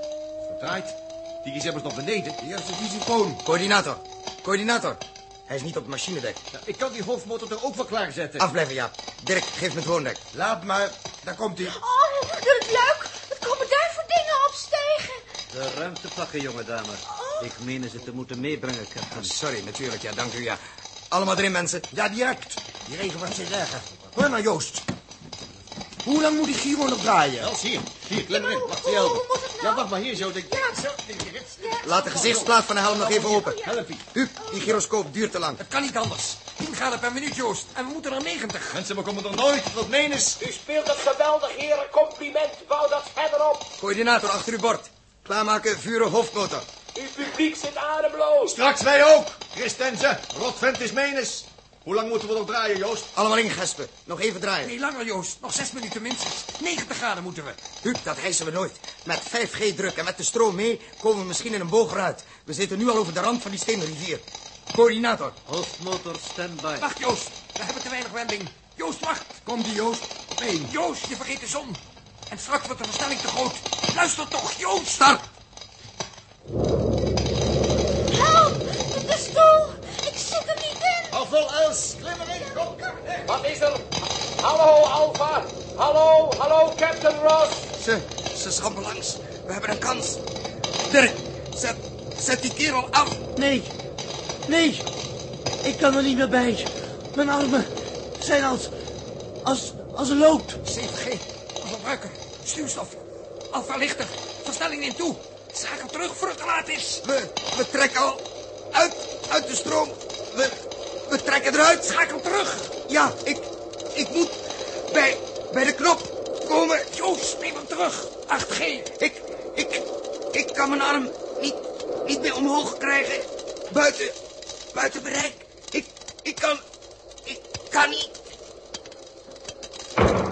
Verdraaid. Die is immers nog beneden. De eerste visiofoon. Coördinator. Coördinator. Hij is niet op het machinedek. ik kan die hoofdmotor toch ook wel klaarzetten? Ah. Afblijven, ja. Dirk, geef me het woondek. Laat maar, daar komt hij. Oh, door het luik. Wat komen daar voor dingen opstegen? De ruimte pakken, jonge dame. Ik meen ze te moeten meebrengen, captain. sorry, natuurlijk, ja, dank u, ja. Allemaal erin, mensen. Ja, direct. Die regen wordt steeds erger. Hoor nou, Joost. Hoe lang moet die Giro nog draaien? Wel, zie je. Hier, klim erin. Wacht, die helpen. Ja, wacht maar. Hier zo. Denk... nou? Ja, zo. Denk je, dit- Laat de gezichtsplaat van de helm nog even open. Helpie. Huub, die gyroscoop duurt te lang. Het kan niet anders. 10 graden per minuut, Joost. En we moeten naar 90. Mensen, we komen er nooit. Wat meen is? U speelt het geweldig, heren. Compliment. Bouw dat verder op. Coördinator, achter uw bord. Klaarmaken, vuren, hoofdmotor. Uw publiek zit ademloos. Straks wij ook. Christensen. Rotvent is menens. Hoe lang moeten we nog draaien, Joost? Allemaal ingespen. Nog even draaien. Nee, langer, Joost. Nog 6 minuten minstens. 90 graden moeten we. Huub, dat hijsen we nooit. Met 5G-druk en met de stroom mee komen we misschien in een boog eruit. We zitten nu al over de rand van die steenrivier. Coördinator. Hoofdmotor standby. Wacht, Joost. We hebben te weinig wending. Joost, wacht. Komt die, Joost? Op één. Joost, je vergeet de zon. En straks wordt de versnelling te groot. Luister toch, Joost. Start. Help, de stoel. Ik zit er niet in. Hou vol, Els. Klim erin. Kom. Wat is er? Hallo, Alpha. Hallo, hallo, Captain Ross. Ze, ze schampen langs. We hebben een kans. Dirk, zet, zet die kerel af. Nee. Nee. Ik kan er niet meer bij. Mijn armen zijn als... Als, als een lood. 7G. We verbruiken. Stuurstof. Alfa lichter. Versnelling in toe. Schakel terug voor het te laat is. We, we trekken al uit, uit de stroom. We, we trekken eruit. Schakel terug. Ja, ik, ik moet bij, bij de knop komen. Joost, neem hem terug. 8G. Ik, ik, ik kan mijn arm niet, niet meer omhoog krijgen. Buiten, buiten bereik. Ik, ik kan, ik kan niet.